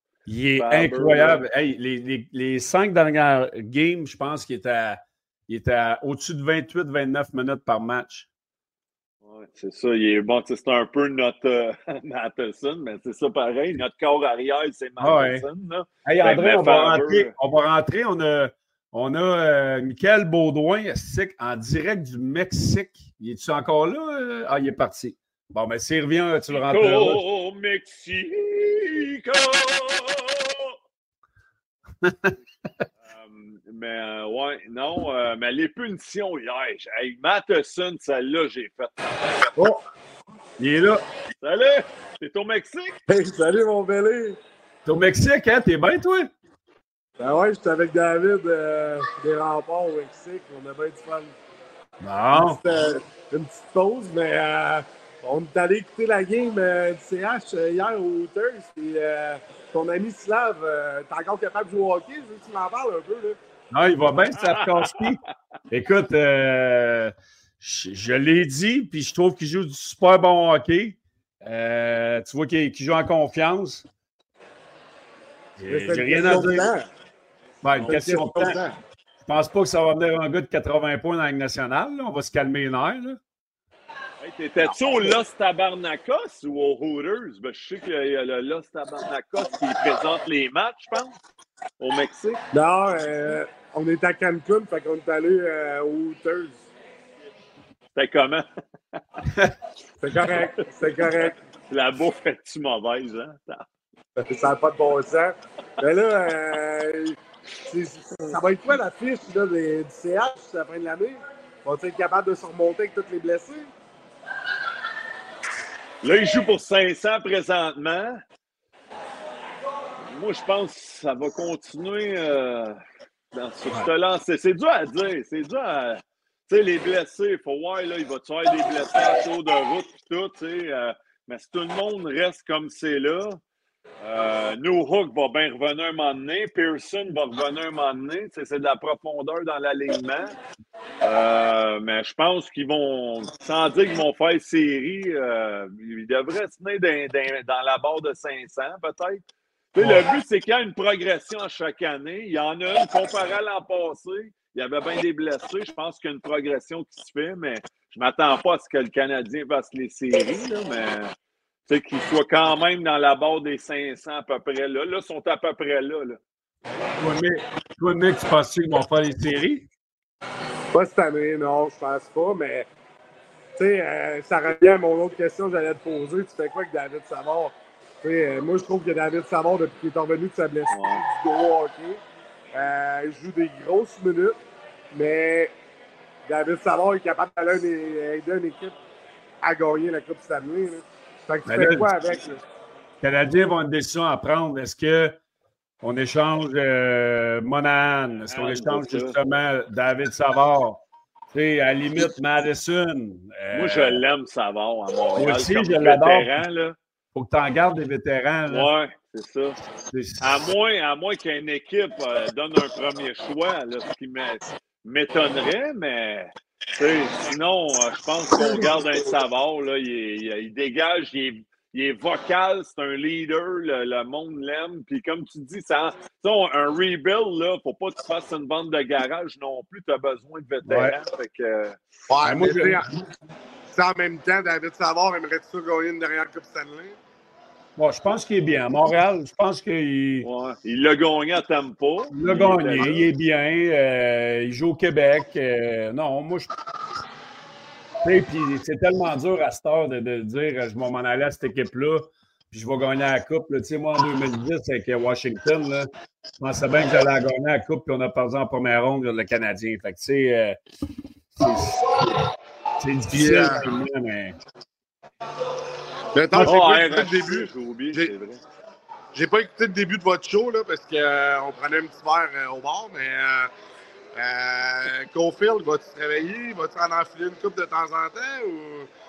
Il est Faber, incroyable. Hey, les, les- les cinq dernières games, je pense qu'il était, il au-dessus de 28-29 minutes par match. Ouais, c'est ça, il est bon. C'est un peu notre euh, Matheson, mais c'est ça pareil. Notre corps arrière, c'est Ah ouais. Matheson. Hey, André, on va, rentrer, on va rentrer. On a, on a euh, Michael Baudouin en direct du Mexique. Il est-tu encore là? euh? Ah, il est parti. Bon, mais s'il revient, tu le rentreras. Oh, Mexico! Euh, mais euh, ouais, non, euh, mais les punitions hier, hey, Matheson, celle-là, j'ai fait. Oh! Il est là. Salut! T'es au Mexique? Hey, salut mon belé! T'es au Mexique, hein? T'es bien, toi? Ben ouais, j'étais avec David euh, des remparts au Mexique. On a bien du fun. Bon. C'était une petite pause, mais euh, on est allé écouter la game euh, du CH euh, hier au Hooters. Et euh, ton ami Slav, euh, t'es encore capable de jouer au hockey? Je veux que tu m'en parles un peu. Là. Non, il va bien, Slavkowski. Écoute, euh, je, je l'ai dit, puis je trouve qu'il joue du super bon hockey. Euh, tu vois qu'il joue en confiance. J'ai une rien à dire. Ben, une question de temps. Je pense pas que ça va venir un gars de 80 points dans la Ligue nationale. là. On va se calmer les nerfs. là. Hey, T'étais-tu au Los Tabarnakos ou au Hooters? Ben, je sais qu'il y a le Los Tabarnakos qui présente les matchs, je pense, au Mexique. Non, euh, on est à Cancun, fait qu'on est allé euh, au Hooters. C'était comment? C'est correct, c'est correct. La bouffe est-tu mauvaise, hein? Ça n'a pas de bon sens. Mais là, euh, ça va être quoi la fiche là, des- du CH à la fin de l'année? Vont-ils être capables de se remonter avec tous les blessés? Là, il joue pour 500 présentement. Moi, je pense que ça va continuer. euh, dans. C'est dur à dire. C'est dur à. Tu sais, les blessés, il faut voir, là, il va tuer des blessés à tour de route et tout, tu sais. euh, mais si tout le monde reste comme c'est là, euh, New Hook va bien revenir un moment donné, Pearson va revenir un moment donné. Tu sais, C'est de la profondeur dans l'alignement. Euh, mais je pense qu'ils vont, sans dire qu'ils vont faire série, euh, ils devraient se tenir dans, dans- dans la barre de 500 peut-être. Tu sais, Le but, c'est qu'il y a une progression à chaque année. Il y en a une comparée à l'an passé. Il y avait bien des blessés. Je pense qu'il y a une progression qui se fait, mais je ne m'attends pas à ce que le Canadien fasse les séries, là, mais tu sais, qu'il soit quand même dans la barre des 500 à peu près là. Là, ils sont à peu près là. là. Toi, Nick, toi, Nick, tu penses qu'ils vont faire les séries? Pas cette année, non, je pense pas, mais tu sais, euh, ça revient à mon autre question que j'allais te poser. Tu fais quoi avec David Savard? Euh, moi, je trouve que David Savard, depuis qu'il est revenu de sa blessure du gros hockey, euh, il joue des grosses minutes, mais David Savard est capable d'aller aider une équipe à gagner la Coupe Stanley. Là. Fait que tu Ben fais là, quoi avec? là? Les Canadiens vont avoir une décision à prendre. Est-ce qu'on échange euh, Monahan? Est-ce qu'on Ah, échange justement David Savard? Tu sais, à la limite, Madison. Euh, Moi, je l'aime, Savard, à Montréal. Moi aussi, comme je l'adore. Faut que tu en gardes des vétérans. là. Ouais, c'est ça. À moins, à moins qu'une équipe euh, donne un premier choix, là, ce qui m'é- m'étonnerait, mais sinon, euh, je pense qu'on garde un Savard. Là, il- il dégage, il est, il est vocal, c'est un leader, le, le monde l'aime. Puis comme tu dis, ça, un rebuild, là, faut pas que tu fasses une bande de garage non plus, tu as besoin de vétérans. Fait que, Ouais, Ben, moi, je- sais, en même temps, David Savard aimerait-tu gagner une dernière Coupe Stanley? Bon, je pense qu'il est bien. À Montréal, je pense qu'il ouais, il l'a gagné à Tampa. il a Il gagné. Il est bien. euh, il joue au Québec. euh, non, moi, je. Tu sais, puis c'est tellement dur à cette heure de, de dire je vais m'en aller à cette équipe-là, puis je vais gagner la Coupe. Tu sais, moi, en 2010, avec Washington, là, je pensais bien que j'allais la gagner la Coupe, puis on a perdu en première ronde le Canadien. Fait que, tu sais, euh, c'est- difficile, Yeah. pour moi, mais. Mais attends, j'ai Oh, pas ouais, écouté le Rachid, début. j'ai pas écouté le début de votre show là, parce qu'on prenait un petit verre euh, au bar, mais euh, Caulfield, vas-tu te réveiller? Vas-tu en enfiler une coupe de temps en temps? Ou...